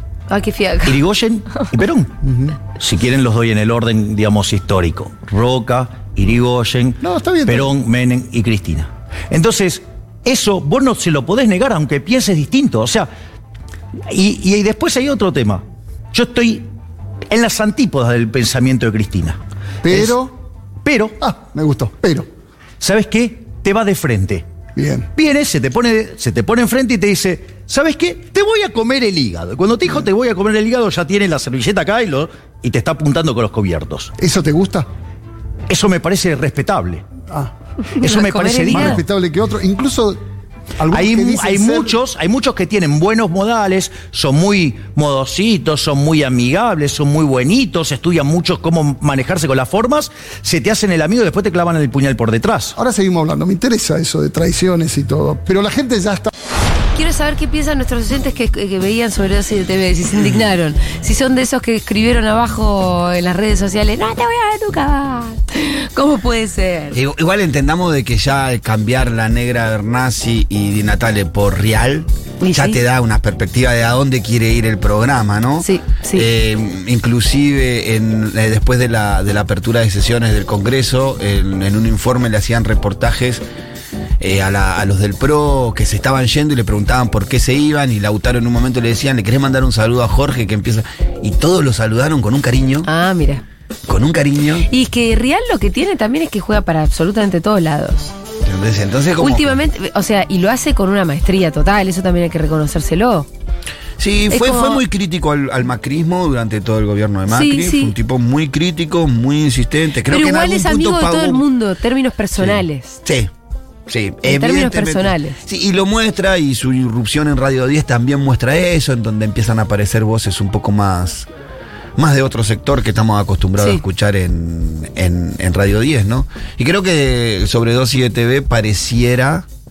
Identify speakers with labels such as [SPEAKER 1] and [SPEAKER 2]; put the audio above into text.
[SPEAKER 1] Ah, qué fiaca.
[SPEAKER 2] Irigoyen y Perón. Si quieren los doy en el orden, digamos, histórico. Roca, Irigoyen,
[SPEAKER 3] No, está bien, está
[SPEAKER 2] Perón, Menem y Cristina. Entonces, eso vos no se lo podés negar, aunque pienses distinto. O sea, y, y- y después hay otro tema. Yo estoy en las antípodas del pensamiento de Cristina.
[SPEAKER 3] Pero-
[SPEAKER 2] Es- pero,
[SPEAKER 3] Ah, me gustó. Pero,
[SPEAKER 2] ¿sabes qué? Te va de frente.
[SPEAKER 3] bien.
[SPEAKER 2] Viene, se te pone, se te pone enfrente y te dice, ¿sabes qué? Te voy a comer el hígado. Cuando te dijo te voy a comer el hígado, ya tiene la servilleta acá y, lo, y te está apuntando con los cubiertos.
[SPEAKER 3] ¿Eso te gusta?
[SPEAKER 2] Eso me parece respetable.
[SPEAKER 3] Ah,
[SPEAKER 2] Eso me
[SPEAKER 1] ¿Comer
[SPEAKER 2] parece
[SPEAKER 1] el
[SPEAKER 3] más
[SPEAKER 1] hígado?
[SPEAKER 2] digno.
[SPEAKER 3] respetable que otro. Incluso. algunos
[SPEAKER 2] Hay,
[SPEAKER 3] que
[SPEAKER 2] mu-
[SPEAKER 3] dicen
[SPEAKER 2] hay
[SPEAKER 3] ser-
[SPEAKER 2] muchos, hay muchos que tienen buenos modales, son muy modositos, son muy amigables, son muy buenitos, estudian mucho cómo manejarse con las formas, se te hacen el amigo y después te clavan el puñal por detrás.
[SPEAKER 3] Ahora seguimos hablando. Me interesa eso de traiciones y todo. Pero la gente ya está.
[SPEAKER 1] Quiero saber qué piensan nuestros oyentes que, que veían sobre dosis de TV, si se indignaron, si son de esos que escribieron abajo en las redes sociales, no te voy a educar. ¿Cómo puede ser?
[SPEAKER 4] Igu- Eh, Igual entendamos de que ya cambiar la negra Bernasi y Di Natale por Real
[SPEAKER 1] Y
[SPEAKER 4] ya
[SPEAKER 1] sí.
[SPEAKER 4] te da una perspectiva de a dónde quiere ir el programa, ¿no?
[SPEAKER 1] Sí, sí.
[SPEAKER 4] Eh, inclusive en, eh, después de la, de la apertura de sesiones del Congreso, en, en un informe le hacían reportajes eh, a, la- a los del PRO que se estaban yendo y le preguntaban por qué se iban y Lautaro en un momento le decían, le querés mandar un saludo a Jorge que empieza... Y todos lo saludaron con un cariño,
[SPEAKER 1] Ah, mira.
[SPEAKER 4] con un cariño.
[SPEAKER 1] Y es que Real lo que tiene también es que juega para absolutamente todos lados.
[SPEAKER 4] ¿entendés? Entonces, como-
[SPEAKER 1] Últimamente, o sea, y lo hace con una maestría total, eso también hay que reconocérselo.
[SPEAKER 4] Sí,
[SPEAKER 1] Es
[SPEAKER 4] fue,
[SPEAKER 1] como-
[SPEAKER 4] fue muy crítico al, al macrismo durante todo el gobierno de
[SPEAKER 1] Sí,
[SPEAKER 4] Macri.
[SPEAKER 1] sí.
[SPEAKER 4] Fue un tipo muy crítico, muy insistente.
[SPEAKER 1] Pero
[SPEAKER 4] Creo que en
[SPEAKER 1] igual
[SPEAKER 4] algún
[SPEAKER 1] es
[SPEAKER 4] punto
[SPEAKER 1] amigo de todo
[SPEAKER 4] pagó-
[SPEAKER 1] el mundo, términos personales.
[SPEAKER 4] Sí. Sí,
[SPEAKER 1] En términos
[SPEAKER 4] evidentemente.
[SPEAKER 1] personales.
[SPEAKER 4] Sí, y lo muestra, y su irrupción en Radio 10 también muestra eso, en donde empiezan a aparecer voces un poco más, más de otro sector que estamos acostumbrados
[SPEAKER 1] Sí.
[SPEAKER 4] a escuchar en, en- en Radio 10, ¿no? Y creo que sobre Dosis de TV pareciera